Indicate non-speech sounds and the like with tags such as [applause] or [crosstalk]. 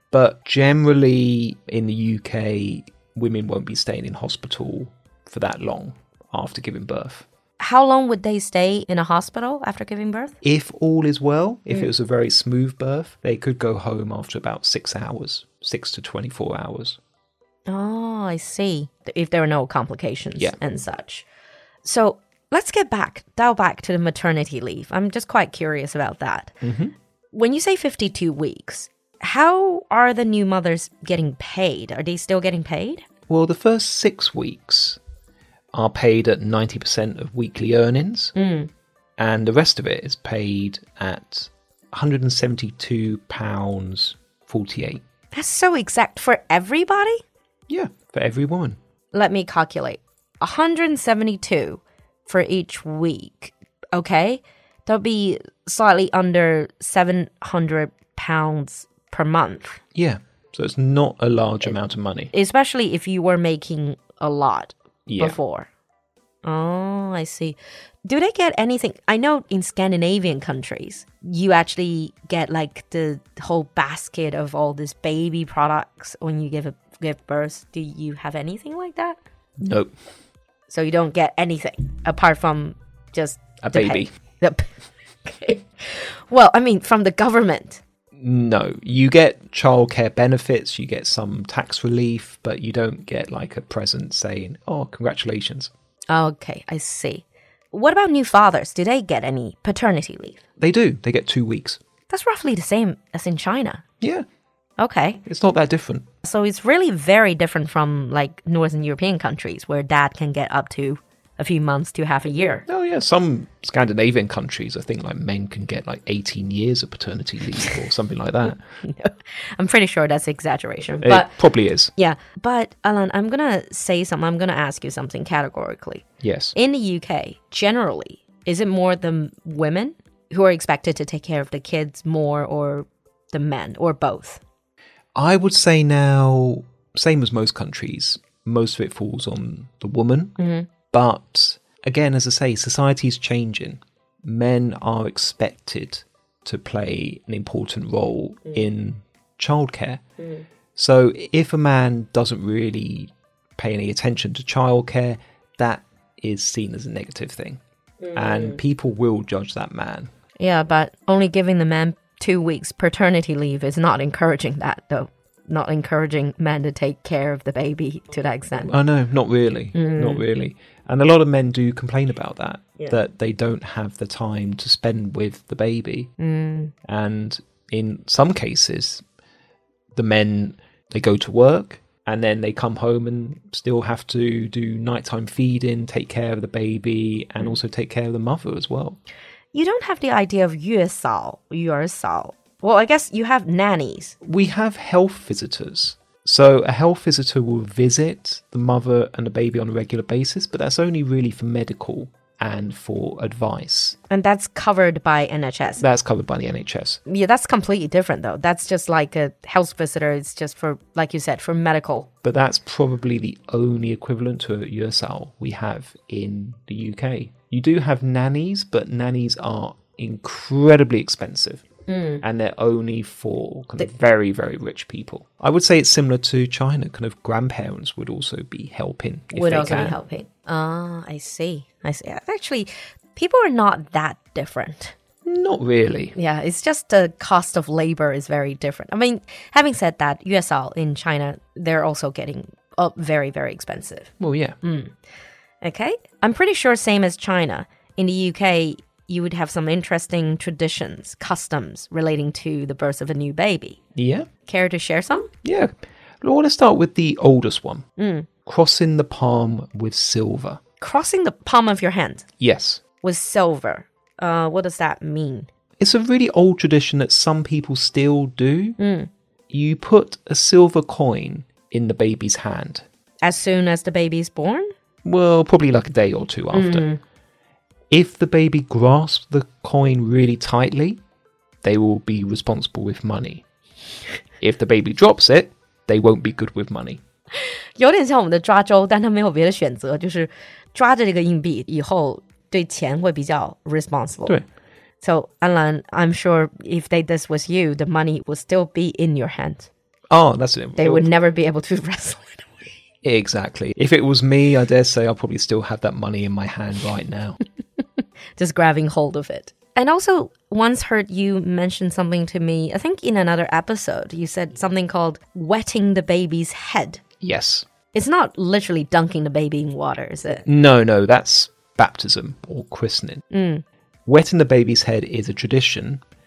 But generally, in the UK, women won't be staying in hospital for that long after giving birth. How long would they stay in a hospital after giving birth? If all is well, if it was a very smooth birth, they could go home after about six hours, six to 24 hours. Oh, I see. If there are no complications Yeah. and such. So let's get back, dial back to the maternity leave. I'm just quite curious about that. Mm-hmm. When you say 52 weeks, how are the new mothers getting paid? Are they still getting paid? Well, the first six weeks are paid at 90% of weekly earnings, and the rest of it is paid at £172.48. That's so exact for everybody? Yeah, for every woman. Let me calculate. 172 for each week. Okay? That'll be slightly under 700 pounds per month, Yeah. So it's not a large amount of money. especially if you were making a lot Yeah. before. Oh, I see. Do they get anything? I know in Scandinavian countries, you actually get like the whole basket of all these baby products when you give a, give birth. Do you have anything like that? Nope. so you don't get anything apart from just A the pay. baby. The p- [laughs] okay. Well, I mean, from the government. No. You get childcare benefits, you get some tax relief, but you don't get like a present saying, oh, congratulations. Okay, I see. What about new fathers? Do they get any paternity leave? They do. They get two weeks. That's roughly the same as in China. Yeah. Okay, It's not that different. so it's really very different from like Northern European countries where dad can get up to a few months to half a year. [laughs] Oh, yeah. Some Scandinavian countries, I think like men can get like 18 years of paternity leave or something like that. I'm pretty sure that's exaggeration, It but probably is. yeah. But Alan, I'm gonna say something. I'm gonna ask you something categorically. Yes. In the UK, generally, is it more the women who are expected to take care of the kids more or the men or both? I would say now, same as most countries, most of it falls on the woman. But again, as I say, society's changing. Men are expected to play an important role in childcare. So if a man doesn't really pay any attention to childcare, that is seen as a negative thing. And people will judge that man. Yeah, but only giving the men two weeks paternity leave is not encouraging that, though. Not encouraging men to take care of the baby to that extent. I know, not really, not really. And a lot of men do complain about that, that they don't have the time to spend with the baby. And in some cases, the men they go to work and then they come home and still have to do nighttime feeding, take care of the baby, and also take care of the mother as well. You don't have the idea of 月嫂,月嫂. Well, I guess you have nannies. We have health visitors. So a health visitor will visit the mother and the baby on a regular basis, but that's only really for medical and for advice. And that's covered by NHS. That's covered by the NHS. yeah, that's completely different though. That's just like a health visitor. It's just for, like you said, for medical. But that's probably the only equivalent to a USL we have in the UK. You do have nannies, but nannies are incredibly expensive. Hmm. And they're only for kind of very, very rich people. I would say it's similar to China. Kind of grandparents would also be helping. If would they also can. be helping. Ah, I see. I see. Actually, people are not that different. Not really. Yeah, it's just the cost of labor is very different. I mean, having said that, USL in China, they're also getting uh, very, very expensive. Well, yeah. Okay. I'm pretty sure same as China. In the UK, you would have some interesting traditions, customs relating to the birth of a new baby. Yeah. Care to share some? Yeah. I want to start with the oldest one crossing the palm with silver. Crossing the palm of your hand Yes. with silver. Uh, what does that mean? It's a really old tradition that some people still do. You put a silver coin in the baby's hand. As soon as the baby is born? Well, probably like a day or two after. If the baby grasps the coin really tightly, they will be responsible with money. if the baby drops it, they won't be good with money. 有点像我们的抓周，但他没有别的选择，就是抓着这个硬币以后，对钱会比较 responsible。对。 So Alan, I'm sure if they this was you, the money would still be in your hand. Oh, that's it. They would never be able to [laughs] wrestle it. Exactly. If it was me, I dare say I'll probably still have that money in my hand right now. just grabbing hold of it. And also, once heard you mention something to me, I think in another episode, you said something called wetting the baby's head. yes. It's not literally dunking the baby in water, is it? No, no, that's baptism or christening. Wetting the baby's head is a tradition